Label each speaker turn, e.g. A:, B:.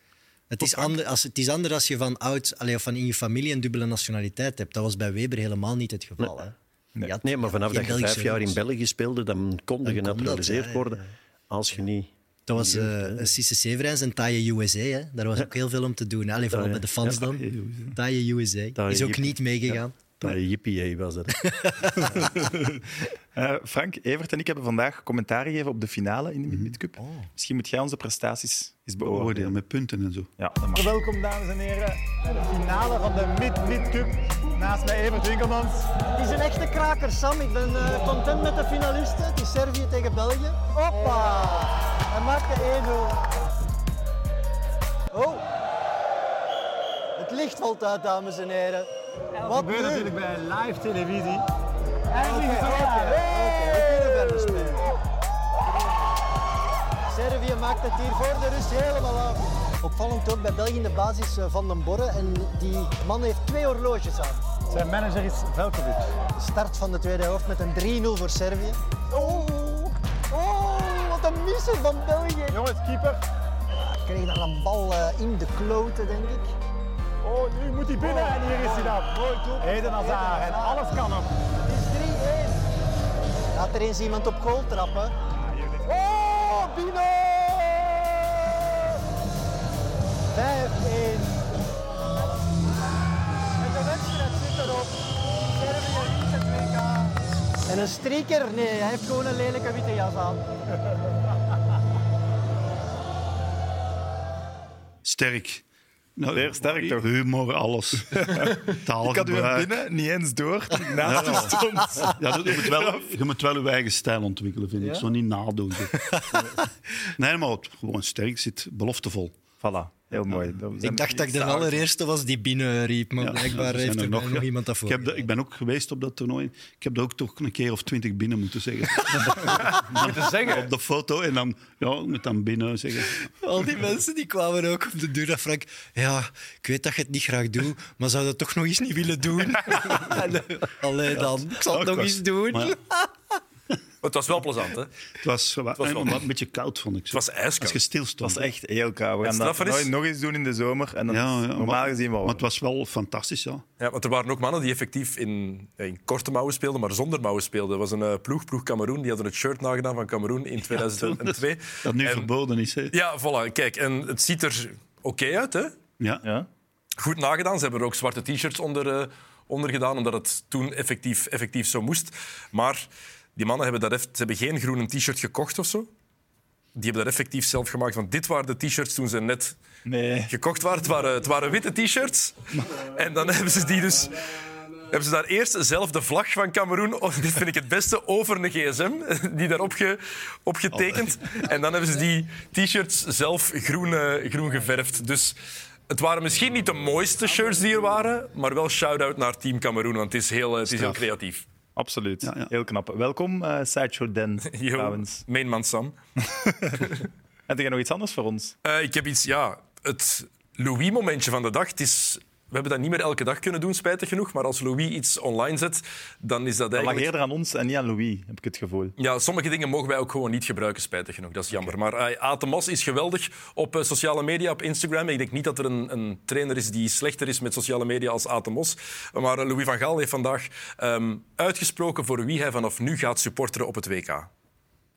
A: Het, is ander, als, het is anders als je van oud, allee, of van in je familie een dubbele nationaliteit hebt. Dat was bij Weber helemaal niet het geval. Hè. Je had-
B: Nee, maar vanaf
A: je
B: dat je
A: Belgische
B: vijf jaar in
A: roots.
B: België speelde, dan kon je
A: dat,
B: genaturaliseerd
A: ja, ja,
B: worden. Als je niet...
A: Dat was eh Cisse Severijns en Taaie USA. Hè. Daar was ook heel veel om te doen. Allee, vooral
B: Taaie-
A: bij de fans
B: ja,
A: dan. Taaie USA.
B: Taaie
A: is ook
B: Jippie.
A: niet meegegaan.
B: Dat jippie was dat.
C: Eh, Frank, Evert en ik hebben vandaag commentaar gegeven op de finale in de Midweek Cup. Misschien moet jij onze prestaties eens
D: Oordeel
C: beoordelen.
D: met punten en zo.
C: Ja, dat mag.
E: Welkom dames en heren bij de finale van de Mid-Mid Cup. Naast mij Evert Winkelmans.
F: Het is een echte kraker, Sam. Ik ben eh, content met de finalisten. Het is Servië tegen België. Hoppa! Hij maakt de 1-0. Oh! Het licht valt uit, dames en heren. Wat
E: gebeurt
F: nu?
E: natuurlijk bij live televisie.
F: Oké, oké, we kunnen verder spelen. maakt het hier voor de rust helemaal af. Opvallend ook bij België in de basis eh, Van den Borre. En die man heeft twee horloges aan.
E: Zijn manager is Velkovic.
F: De start van de tweede helft met een 3-0 voor Servië. Oh, oh, wat een misser van België.
E: Jongens, keeper.
F: Kreeg daar een bal eh, in de kloten, denk ik.
E: Oh, nu moet hij binnen en hier is hij dan.
F: Mooi doelpunt.
E: Eden Hazard en alles kan nog.
F: Het is 3-1. Laat er eens iemand op goal trappen. Oh, Bino! 5-1. En de wedstrijd zit erop. Servië wint het WK. En een streaker? Nee, hij heeft gewoon een lelijke witte jas aan.
D: Sterk. Nou,
C: Zeer sterk, toch?
D: Humor, alles.
C: Ik had u hem
D: Taalgebruik.
C: binnen niet eens door toen ik naast u stond.
D: Ja, dat- je, moet wel, je moet wel je eigen stijl ontwikkelen, vind ik. Zo niet nadoen. nee, maar het- gewoon sterk zit, beloftevol.
C: Voilà, heel mooi. Dat zijn
A: Ik dacht dat ik de
C: samen.
A: allereerste was die binnenriep, maar
D: Ja, er
A: blijkbaar
D: zijn
A: heeft
D: er
A: er nog, nog
D: ja.
A: iemand dat voor.
D: Ik, heb dat- ik ben ook geweest op dat toernooi. Ik heb er ook toch een keer of twintig binnen moeten zeggen.
G: Te zeggen.
D: op de foto en dan, ja, ik moet dan binnen zeggen.
A: Al die mensen die kwamen ook op de duur dat Frank... Ja, ik weet dat je het niet graag doet, maar zou dat toch nog eens niet willen doen? Allee dan, ik zal het
D: Ook
A: nog
D: was-
A: eens doen.
D: Maar ja,
H: Het was wel plezant, hè?
D: het was, het was
H: wel-
D: een beetje koud, vond ik.
H: Het was
D: Als
H: ijskoud.
D: je stilstond.
C: Dat is echt heel koud. We gaan dat
H: straffer is-
C: nooit nog eens doen in de zomer. En dan
D: Ja, ja,
C: normaal
D: maar-
C: gezien
D: Maar
C: wel.
D: het was wel fantastisch, ja.
H: Ja, want er waren ook mannen die effectief in, ja, in korte mouwen speelden, maar zonder mouwen speelden. Er was een eh, ploeg, ploeg Cameroen, die hadden het shirt nagedaan van Cameroen in 2002.
D: Dat nu
H: En-
D: verboden is, hè.
H: Ja, voilà. Kijk, en het ziet er oké uit, hè?
D: Ja.
C: Ja?
H: Goed nagedaan. Ze hebben er ook zwarte t-shirts onder, eh, onder gedaan, omdat het toen effectief, effectief zo moest. Maar die mannen hebben, dat eff- ze hebben geen groene t-shirt gekocht of zo. Die hebben dat effectief zelf gemaakt. Want dit waren de t-shirts toen ze net
C: Nee.
H: gekocht waren. Het waren, het waren witte t-shirts. En dan hebben ze die dus... Hebben ze daar eerst zelf de vlag van Cameroen, oh, dit vind ik het beste, over een gsm, die daarop ge, opgetekend. En dan hebben ze die t-shirts zelf groen, eh, groen geverfd. Dus het waren misschien niet de mooiste shirts die er waren, maar wel shout-out naar Team Cameroen, want het is heel, eh, het is heel
D: Straf.
H: creatief.
C: Absoluut.
D: Ja, ja.
C: Heel knap. Welkom, eh Sideshow Dan,
H: Yo,
C: trouwens.
H: Mainman Sam.
C: Heb jij nog iets anders voor ons?
H: Eh, ik heb iets, ja, het Louis-momentje van de dag. Het is, we hebben dat niet meer elke dag kunnen doen, spijtig genoeg. Maar als Louis iets online zet, dan is
C: Dat
H: dat
C: lag
H: eigenlijk...
C: eerder aan ons en niet aan Louis, heb ik het gevoel.
H: Ja, sommige dingen mogen wij ook gewoon niet gebruiken, spijtig genoeg. Dat is jammer. Maar uh, Atemos is geweldig op eh, sociale media, op Instagram. Ik denk niet dat er een, een trainer is die slechter is met sociale media als Atemos. Maar eh, Louis van Gaal heeft vandaag ehm, uitgesproken voor wie hij vanaf nu gaat supporteren op het WK.